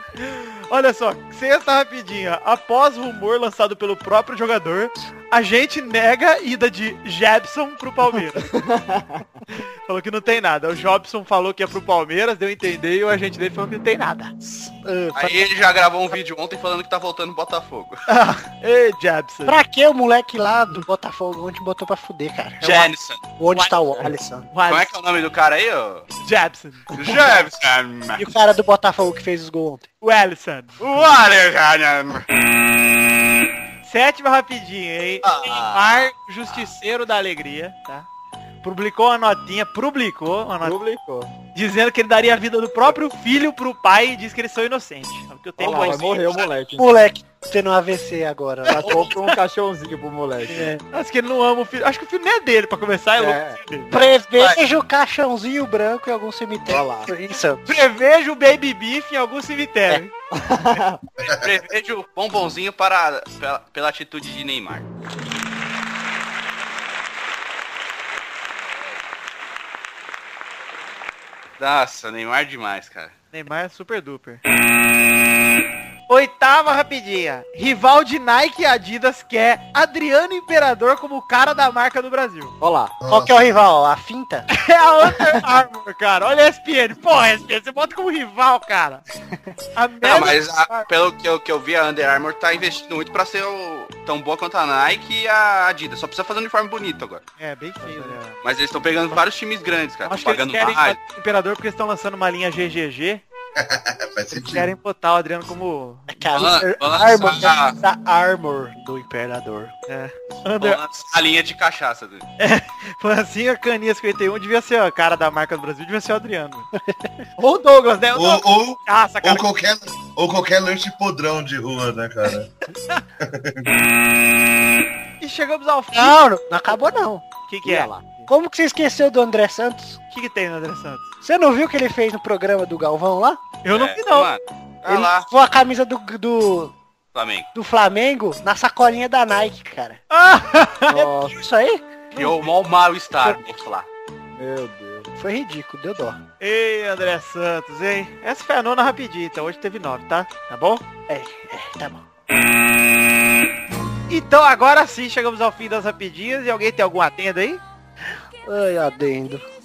Olha só, sexta rapidinha. Após rumor lançado pelo próprio jogador, a gente nega a ida de Jebson pro Palmeiras. falou que não tem nada. O Jobson falou que ia pro Palmeiras, deu a entender, e o agente dele falou que não tem nada. Aí ele já gravou um vídeo ontem falando que tá voltando no Botafogo. Ei, Jebson. Pra que o moleque lá do Botafogo onde botou pra fuder, cara? É o Janison. Onde tá o Alisson? Como é que é o nome do cara aí, ô? Jebson. Jefferson. E o cara do Botafogo que fez os gols ontem? O Alisson. O Alejandro. Sétima rapidinha, hein? Ah. Neymar, justiceiro da alegria, tá? Publicou uma notinha, publicou uma notinha, Publicou. dizendo que ele daria a vida do próprio filho pro pai e diz que eles são inocentes. Porque o tempo Ó, vai é morrer o moleque. Moleque, tendo um AVC agora. lá Ela compra um caixãozinho pro moleque. É. Acho que ele não ama o filho. Acho que o filho nem é dele, pra começar, é, É. louco. filho dele. Preveja o caixãozinho branco em algum cemitério. Olha lá. Isso. Prevejo o baby beef em algum cemitério. É. Prevejo bombonzinho para, pela, pela atitude de Neymar. Nossa, Neymar demais, cara. Neymar é super duper. Oitava rapidinha. Rival de Nike e Adidas quer Adriano Imperador como cara da marca do Brasil. Olha lá. Qual que é o rival? A finta? É a Under Armour, cara. Olha a ESPN. Porra, ESPN, você bota como rival, cara. A Não, merda- mas a- pelo que eu, que eu vi, a Under Armour tá investindo muito pra ser o- tão boa quanto a Nike e a Adidas. Só precisa fazer um uniforme bonito agora. É, bem feio, né? Mas eles estão pegando vários times grandes, cara. Acho Tão que eles Tá pagando querem mais. fazer Imperador porque eles estão lançando uma linha GGG. É, Faz Eles sentido. querem botar o Adriano como Lan- Armor, lançar- da Armor do Imperador. É. vão Under lançar a linha de cachaça dele. Foi assim, a Caninha 51 devia ser a cara da marca do Brasil, devia ser o Adriano. Ou o Douglas, né? O Ou, Douglas. ou, Nossa, ou, cara. qualquer, ou qualquer lanche podrão de rua, né, cara? E chegamos ao fim. Ah, Não, não, não acabou não. O que, que é? O lá. Como que você esqueceu do André Santos? que, que tem no André Santos? Você não viu o que ele fez no programa do Galvão lá? Eu não É, vi, não. Mano, Ah, olha ele lá, levou a camisa do, do, Flamengo. do Flamengo na sacolinha da Nike, cara. Ah! É Nossa, Isso aí Criou um o mal mal-estar, vou falar. meu Deus. foi ridículo, deu dó. Ei, André Santos, hein? Essa foi a nona rapidinha, então hoje teve nove, tá? Tá bom? Tá bom. Então agora sim chegamos ao fim das rapidinhas e alguém tem alguma tenda aí? Ai, adendo.